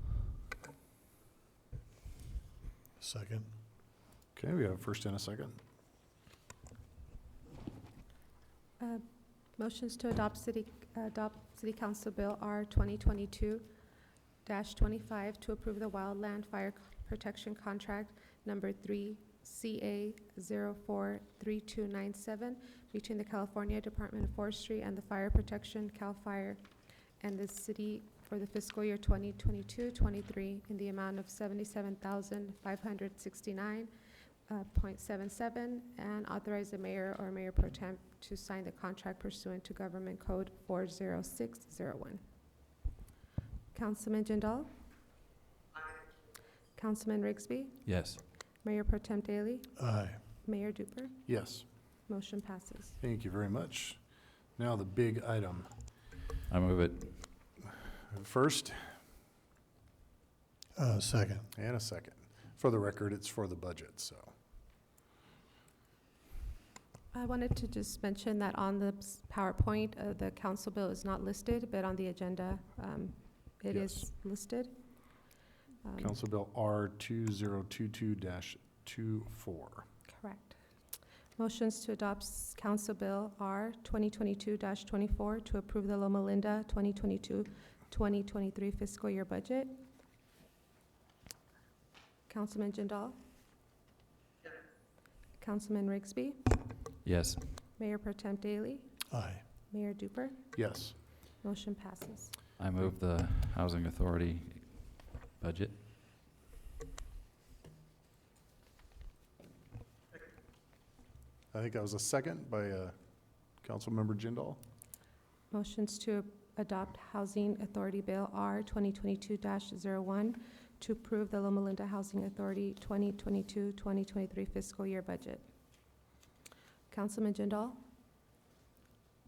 Second. Okay, we have a first and a second. Motions to adopt city, adopt City Council Bill R 2022-25 to approve the Wildland Fire Protection Contract Number 3 CA 043297 between the California Department of Forestry and the Fire Protection CAL FIRE and the city for the fiscal year 2022-23 in the amount of 77569 uh, .77, and authorize the mayor or mayor pro temp to sign the contract pursuant to Government Code 40601. Councilman Jindal? Councilman Rigsby? Yes. Mayor pro temp Daley? Aye. Mayor Duper? Yes, Motion passes. thank you very much. Now the big item. I move it. First Uh, second. and a second. For the record, it's for the budget, so. I wanted to just mention that on the s- PowerPoint, uh, the council bill is not listed, but on the agenda, um, it is listed. Um, Council Bill R two zero two two dash two four. Correct. Motions to adopt s- Council Bill R. 2022-24 to approve the Loma Linda 2022-2023 fiscal year budget. Councilman Jindal? Councilman Rigsby? Yes. Mayor Pro Tem Daley? Aye. Mayor Duper? Yes, Motion passes. I move the Housing Authority budget. I think that was a second by, uh, Councilmember Jindal. Motions to adopt Housing Authority Bill R. 2022-01 to approve the Loma Linda Housing Authority 2022-2023 fiscal year budget. Councilman Jindal?